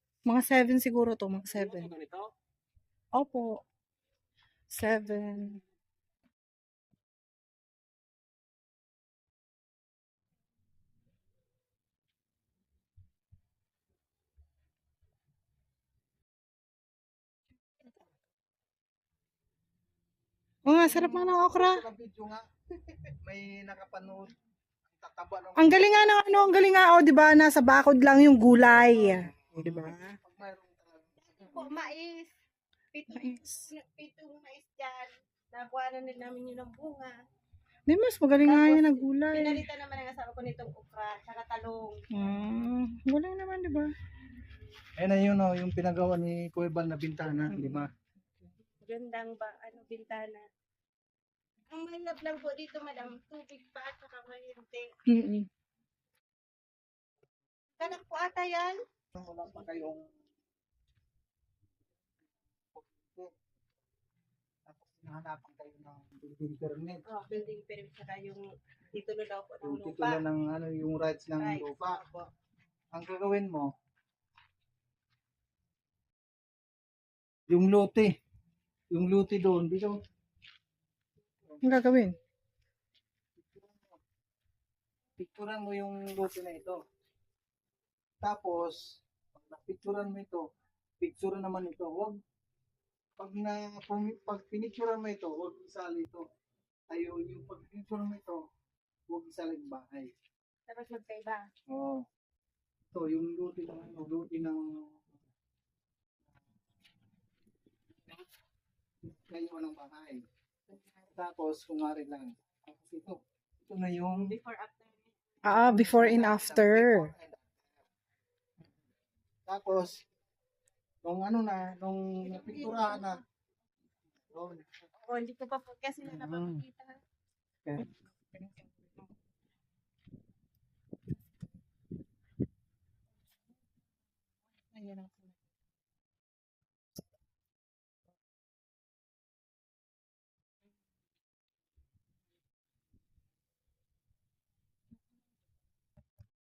Mga seven siguro to. Mga seven. Opo. Seven. Oo nga, sarap nga ng okra. Sa video nga, may nakapanood. Ang tataba ng Ang galing nga ng ano, ang galing nga, oh, di ba, nasa bakod lang yung gulay. Di ba? pag mayroong. Po, mais. Pitong, Mais. pitong mais dyan. Nakuha na din namin yun ng bunga. Di mas magaling nga yan ang gulay. Pinalitan naman ang asawa ko nitong okra, tsaka talong. Ah, galing naman, di ba? Ayun na yun, oh, yung pinagawa ni Kuya Bal na bintana, di ba? Gandang ba, ano, bintana. Ang mahirap lang po dito, madam, tubig pa at saka mahinti. Mm-mm. Kanak po ata yan. Wala pa kayong tapos hinahanapan kayo ng building permit. Oh, building permit, saka yung titulo daw po ng Yung lupa. titulo ng ano, yung rights ng Right. lupa. Ang gagawin mo, yung lote. Yung lote doon, dito. Ang gagawin? Picturean mo yung lote na ito. Tapos, pag napicturean mo ito, picturean naman ito. Huwag, pag na, pag pinicturean mo ito, huwag isali ito. Tayo, yung pag pinicturean mo ito, huwag isali yung bahay. Tapos magkaiba. Oo. Ito, yung lote ng, ano, lote ng kayo ng bahay. Tapos, kunwari lang. Ito, ito na yung Before, after. Ah, before and after. Tapos, nung ano na, nung napikturahan na, yun, po, hindi ko pa po kasi na Mm. napapakita. Okay. Ayan ang